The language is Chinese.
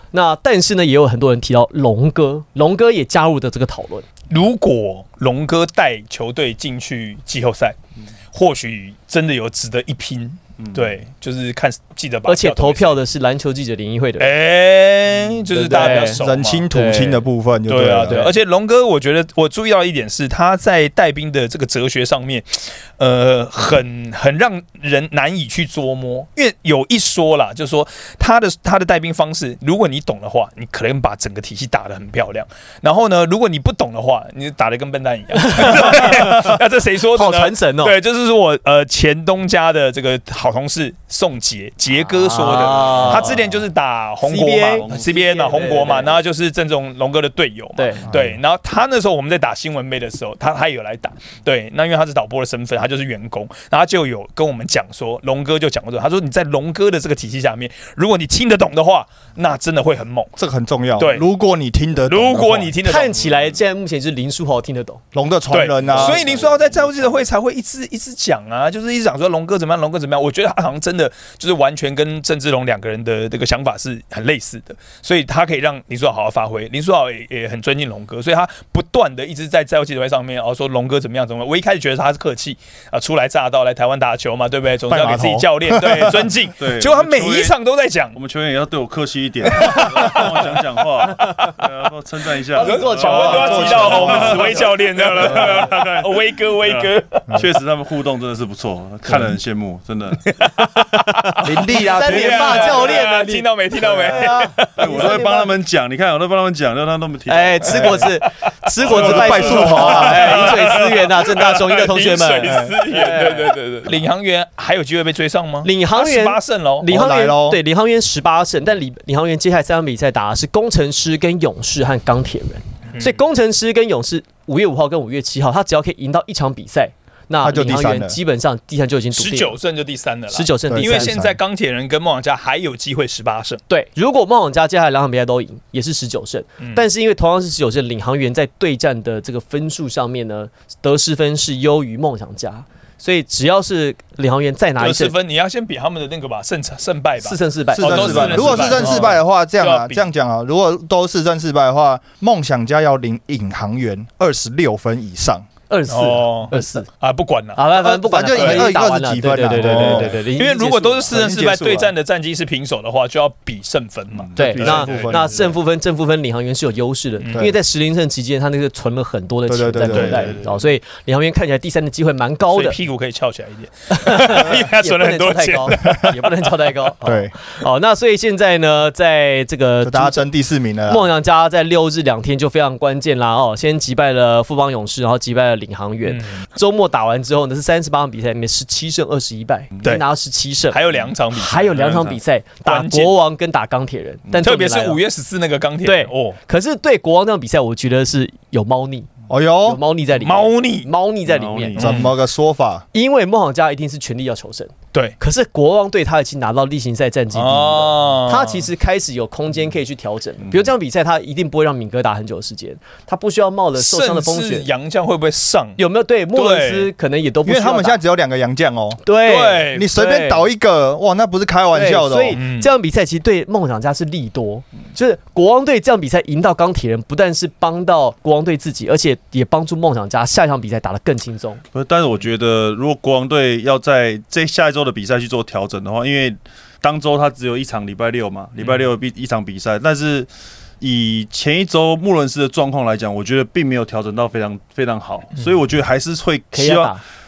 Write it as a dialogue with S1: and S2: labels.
S1: 那但是呢，也有很多人提到龙哥，龙哥也加入的这个讨论。
S2: 如果龙哥带球队进去季后赛，或许真的有值得一拼。对，就是看记得把
S1: 而且
S2: 票投
S1: 投
S2: 给谁
S1: 票的是篮球记者联谊会的人，
S2: 哎，就是大家比较熟嘛
S3: 人亲土亲的部分就
S2: 对啊，
S3: 了。
S2: 对啊，而且龙哥，我觉得我注意到一点是，他在带兵的这个哲学上面，呃，很很让人难以去捉摸。因为有一说啦，就是说他的他的带兵方式，如果你懂的话，你可能把整个体系打得很漂亮。然后呢，如果你不懂的话，你就打得跟笨蛋一样。 那这谁说的
S1: 好
S2: 呢？
S1: 传神哦。
S2: 对，这就是我呃前东家的这个好同事宋杰杰哥说的。
S1: 啊
S2: 他之前就是打红国
S1: CBA
S2: 嘛，CBA 嘛，红国嘛，
S1: 对对对
S2: 然后就是郑总龙哥的队友嘛。
S1: 对
S2: 对，然后他那时候我们在打新闻杯的时候，他他也有来打。对，那因为他是导播的身份，他就是员工，然后他就有跟我们讲说，龙哥就讲过这个，他说你在龙哥的这个体系下面，如果你听得懂的话，那真的会很猛。
S3: 这个很重要。
S2: 对
S3: 如果你听得懂的话，
S2: 如果你听得懂，
S1: 看起来现在目前是林书豪听得懂，
S3: 龙的传人啊，
S2: 所以林书豪在战术记者会才会一直一直讲啊，就是一直讲说龙哥怎么样，龙哥怎么样。我觉得他好像真的就是完全跟郑志龙两个人的这个想法是很类似的，所以他可以让林书豪好好发挥。林书豪也也很尊敬龙哥，所以他不断的一直在战术记者会上面哦说龙哥怎么样怎么样。我一开始觉得他是客气啊，初来乍到来台湾打球嘛，对不对？总是要给自己教练 对尊敬，
S4: 对
S2: 结果他每一场都在讲
S4: 我。们球员也要对我客气一点，帮我讲讲话，对啊帮我称赞一下。啊
S1: 帮你做球啊
S2: 我们都要提到
S3: 哦
S2: 我们紫薇教练这 样了，威哥威哥，
S4: 确实他们互动真的是不错，看了很羡慕，真的。
S3: 林立 啊，
S1: 三 连霸教练啊你
S2: 听到没？听到没？
S4: 哎我都会帮他们讲，你看我都帮他们讲，让他们都没提到。嗯
S1: 哎，吃果子，吃果子拜
S3: 拜
S1: 树
S3: 树
S1: 头
S3: 头
S1: 啊！
S3: 啊
S1: 哎，饮水思源呐，正大中医的同学们，
S2: 饮水思源，对对对对，领航员还有机会被追上吗？
S1: 领航员
S2: 八胜喽，
S1: 领航
S3: 来
S1: 员、
S3: 咯
S1: 对领航员十八胜，但领领航员接下来三场比赛打的是工程师、跟勇士和钢铁
S2: 嗯
S1: 人，所以工程师跟勇士五月五号跟五月七号，他只要可以赢到一场比赛，那
S3: 他就
S1: 领航
S3: 第三
S1: 员
S3: 了
S1: 基本上第三就已经笃
S2: 十
S1: 定
S2: 九胜就第三了啦，
S1: 十九胜第
S3: 对
S2: 因
S1: 三
S2: 为。现在钢铁人跟梦想家还有机会十八胜，
S1: 对，如果梦想家接下来两场比赛都赢，也是十九胜，
S3: 嗯
S1: 但是因为同样是十九胜，领航员在对战的这个分数上面呢，得失分是优于梦想家，所以只要是领航员再拿一
S2: 得失
S1: 胜，
S2: 分你要先比他们的那个吧，胜胜败吧
S1: 四。胜四败，
S3: 四
S2: 哦
S3: 胜
S2: 都
S3: 四
S2: 是四
S3: 败
S2: 胜。
S3: 如果
S2: 四败
S3: 是胜四败的话，这样
S2: 就要
S3: 啊，
S2: 比
S3: 这样讲啊，如果都是胜四败的话，梦想家要领引航员二十六分以上。
S1: 二四
S2: 哦
S1: 二四，
S2: 啊，不管了。
S1: 好了，反正不管了，
S3: 反正已经
S1: 已经打完了
S3: 二十几分
S1: 对
S3: 了哦
S1: 对对对对对对，已
S2: 因
S1: 经
S2: 为如果都是四胜四败
S3: 已经结束了
S2: 对战的战绩是平手的话，就要比胜分嘛。
S4: 嗯
S1: 对，
S3: 比
S1: 那
S3: 胜负分
S1: 那
S3: 对嗯
S1: 正负分正负分领航员是有优势的，因为在十连胜期间，他那个存了很多的钱
S3: 对对
S1: 在
S3: 对
S1: 口
S3: 对
S1: 袋
S3: 对
S1: 里，哦，所以领航员看起来第三的机会蛮高
S2: 所以
S1: 的，
S2: 屁股可以翘起来一点，因为他
S1: 也不
S2: 存了很
S1: 能
S2: 多
S1: 超太
S2: 钱。
S1: 高，也不能超 太高。哦，呃
S3: 对，
S1: 好，那所以现在呢，在这个
S3: 就大家啊争第四名了啦。
S1: 梦想家在六日两天就非常关键啦哦，先击败了富邦勇士，然后击败了领航
S2: 嗯
S1: 员。周末打完之后呢，是三十八场比赛里面十七胜二十一败，
S2: 对
S1: 已经拿到十七胜，
S2: 还有两场比赛，嗯
S1: 还有两场比赛打
S2: 关键
S1: 国王跟打钢铁人，但
S2: 特别是
S1: 重点来了
S2: 五。月十四那个钢铁
S1: 对
S2: 人哦，
S1: 可是对国王那场比赛，我觉得是有猫腻，
S3: 哦
S1: 有
S3: 哟，
S1: 猫腻在里面，
S2: 猫腻，
S1: 猫腻在里
S4: 猫
S1: 面
S4: 腻，
S3: 怎么个说法？
S1: 因为梦想家一定是全力要求胜，
S2: 对，
S1: 可是国王队他已经拿到例行赛战绩第一了。
S2: 哦
S1: 他其实开始有空间可以去调整，比如这场比赛，他一定不会让敏哥打很久的时间，他不需要冒着受伤的风
S2: 甚至
S1: 险。
S2: 杨将会不会上？
S1: 有没有对莫伦斯可能也都不
S3: 因
S1: 需
S3: 为
S1: 要打，
S3: 他们现在只有两个洋将哦，
S1: 对
S2: 对，
S3: 你随便
S1: 对
S3: 倒一个，哇，那不是开玩
S1: 对
S3: 笑的哦
S1: 所。以这场比赛其实对梦想家是利多，就是国王队这场比赛赢到钢铁人，不但是帮到国王队自己，而且也帮助梦想家下一场比赛打得更轻松。
S4: 不是，但是我觉得，如果国王队要在这下一周的比赛去做调整的话，因为当周他只有一场礼拜六
S2: 嗯
S4: 嘛，礼拜六比一场比赛，但是以前一周穆伦斯的状况来讲，我觉得并没有调整到非常非常
S2: 嗯
S4: 好，所以我觉得还是会
S1: 可以啊
S4: 希望，
S1: 打，